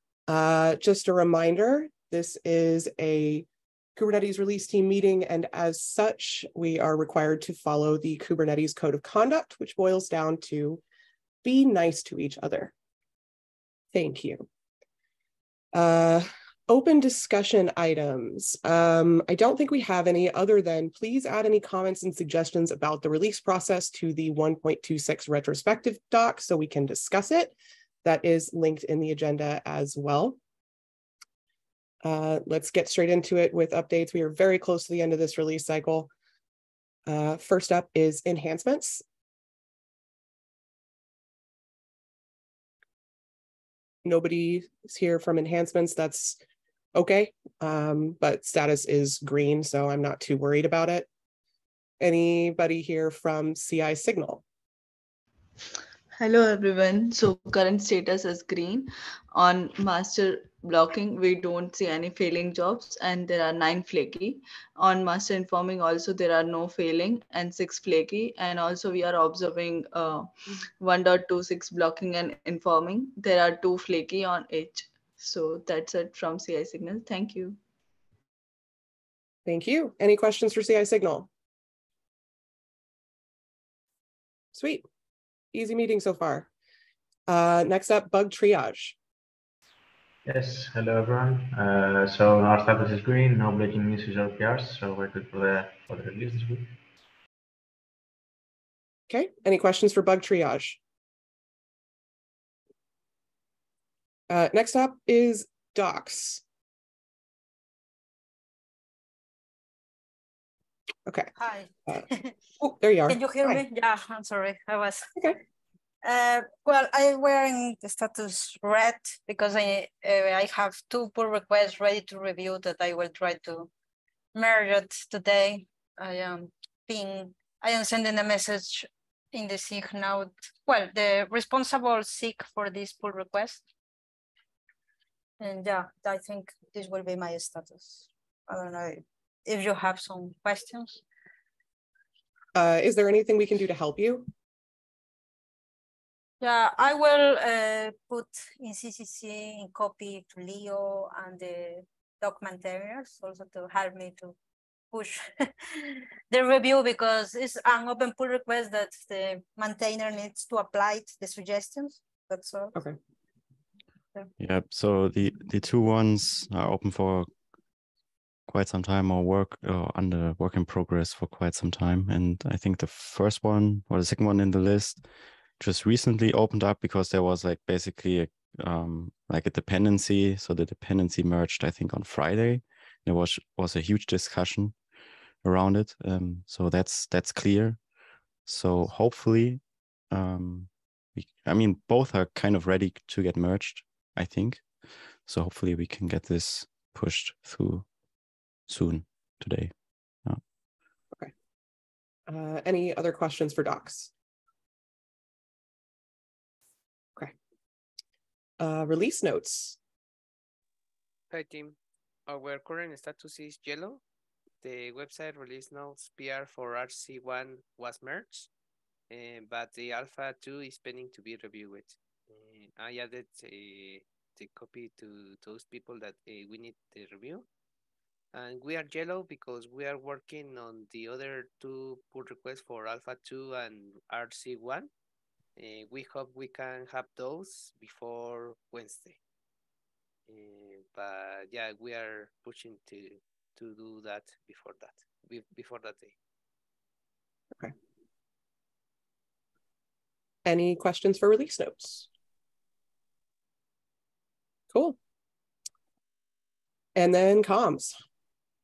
Uh, just a reminder, this is a Kubernetes release team meeting, and as such, we are required to follow the Kubernetes Code of Conduct, which boils down to be nice to each other. Thank you. Uh, open discussion items. Um, I don't think we have any other than please add any comments and suggestions about the release process to the 1.26 retrospective doc so we can discuss it. That is linked in the agenda as well. Uh, let's get straight into it with updates. We are very close to the end of this release cycle. Uh, first up is enhancements. Nobody is here from enhancements. That's okay, um, but status is green, so I'm not too worried about it. Anybody here from CI Signal? Hello everyone. So current status is green. On master blocking, we don't see any failing jobs and there are nine flaky. On master informing also there are no failing and six flaky. And also we are observing uh, 1.26 blocking and informing. There are two flaky on each. So that's it from CI Signal. Thank you. Thank you. Any questions for CI Signal? Sweet easy meeting so far. Uh, next up, bug triage. Yes, hello everyone. Uh, so our status is green, no breaking news or PRs, so we're good for the, for the release this week. Okay, any questions for bug triage? Uh, next up is docs. Okay. Hi. Uh, oh, there you are. Can you hear Hi. me? Yeah, I'm sorry. I was. Okay. Uh, well, I were in the status red because I uh, I have two pull requests ready to review that I will try to merge it today. I am being I am sending a message in the SIG now. Well, the responsible SIG for this pull request. And yeah, I think this will be my status. I don't know if you have some questions. Uh, is there anything we can do to help you? Yeah, I will uh, put in CCC in copy to Leo and the documentarians also to help me to push the review because it's an open pull request that the maintainer needs to apply the suggestions. That's all. Okay. Yeah. Yeah, so the the two ones are open for quite some time or work or under work in progress for quite some time. And I think the first one or the second one in the list just recently opened up because there was like basically a um like a dependency. So the dependency merged, I think, on Friday. There was was a huge discussion around it. Um, so that's that's clear. So hopefully, um, we, I mean, both are kind of ready to get merged. I think. So hopefully we can get this pushed through soon today. Uh, any other questions for docs? Okay. Uh, release notes. Hi team, our current status is yellow. The website release notes PR for RC1 was merged, uh, but the Alpha 2 is pending to be reviewed. I added the copy to those people that uh, we need the review. And we are yellow because we are working on the other two pull requests for Alpha 2 and RC1. Uh, we hope we can have those before Wednesday. Uh, but yeah, we are pushing to to do that before that, be- before that day. Okay. Any questions for release notes? Cool. And then comms.